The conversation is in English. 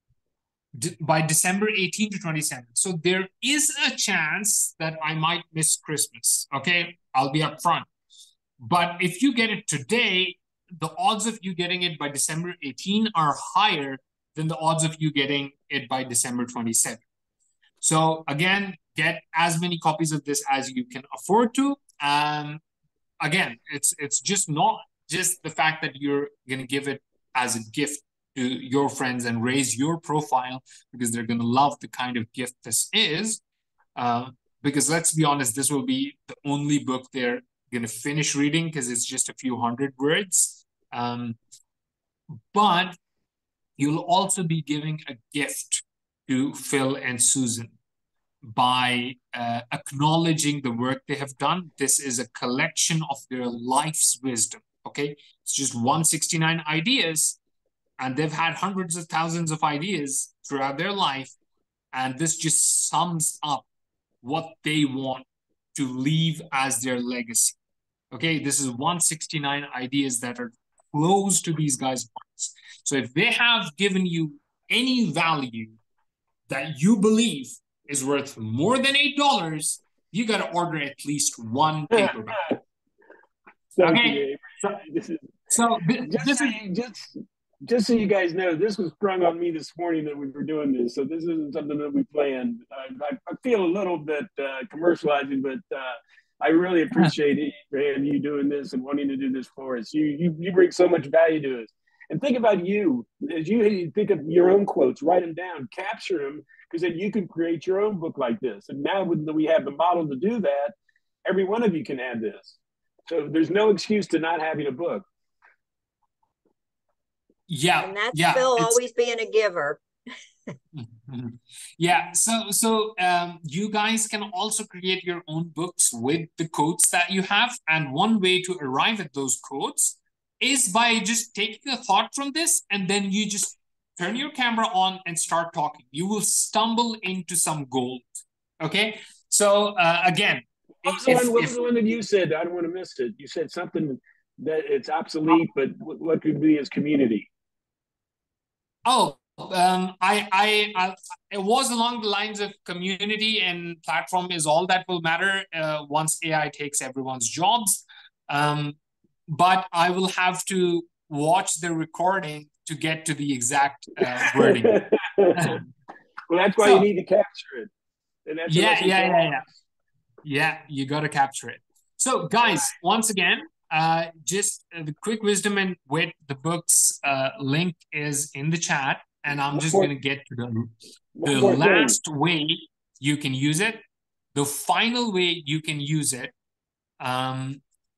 by December 18 to 27. So there is a chance that I might miss Christmas. Okay, I'll be upfront. But if you get it today, the odds of you getting it by December 18 are higher than the odds of you getting it by December 27. So again, get as many copies of this as you can afford to. Um, again, it's it's just not just the fact that you're gonna give it as a gift to your friends and raise your profile because they're gonna love the kind of gift this is. Uh, because let's be honest, this will be the only book they're gonna finish reading because it's just a few hundred words. Um, but you'll also be giving a gift to Phil and Susan by uh, acknowledging the work they have done. This is a collection of their life's wisdom. Okay, it's just 169 ideas, and they've had hundreds of thousands of ideas throughout their life, and this just sums up what they want to leave as their legacy. Okay, this is 169 ideas that are close to these guys' hearts. So if they have given you any value that you believe is worth more than eight dollars, you got to order at least one paperback. okay, so, so just, this is just just so you guys know, this was sprung on me this morning that we were doing this. So this isn't something that we planned. I, I feel a little bit uh, commercializing, but uh, I really appreciate it, and you doing this and wanting to do this for us. You, you you bring so much value to us. And think about you as you think of your own quotes, write them down, capture them, because then you can create your own book like this. And now that we have the model to do that, every one of you can add this. So there's no excuse to not having a book. Yeah. And that's yeah, Phil always being a giver. Yeah, so so um, you guys can also create your own books with the codes that you have, and one way to arrive at those codes is by just taking a thought from this, and then you just turn your camera on and start talking. You will stumble into some gold. Okay, so uh, again, what was, if, the one, what if, was the one that you said? I don't want to miss it. You said something that it's obsolete, but what could be is community? Oh, um, I, I, I, it was along the lines of community and platform is all that will matter uh, once AI takes everyone's jobs. Um, but I will have to watch the recording to get to the exact uh, wording. well, that's why so, you need to capture it. And that's yeah, yeah, yeah, yeah. Yeah, you got to capture it. So, guys, once again, uh, just the quick wisdom and wit, the book's uh, link is in the chat and I'm just going to get to the, the last way you can use it. The final way you can use it, um,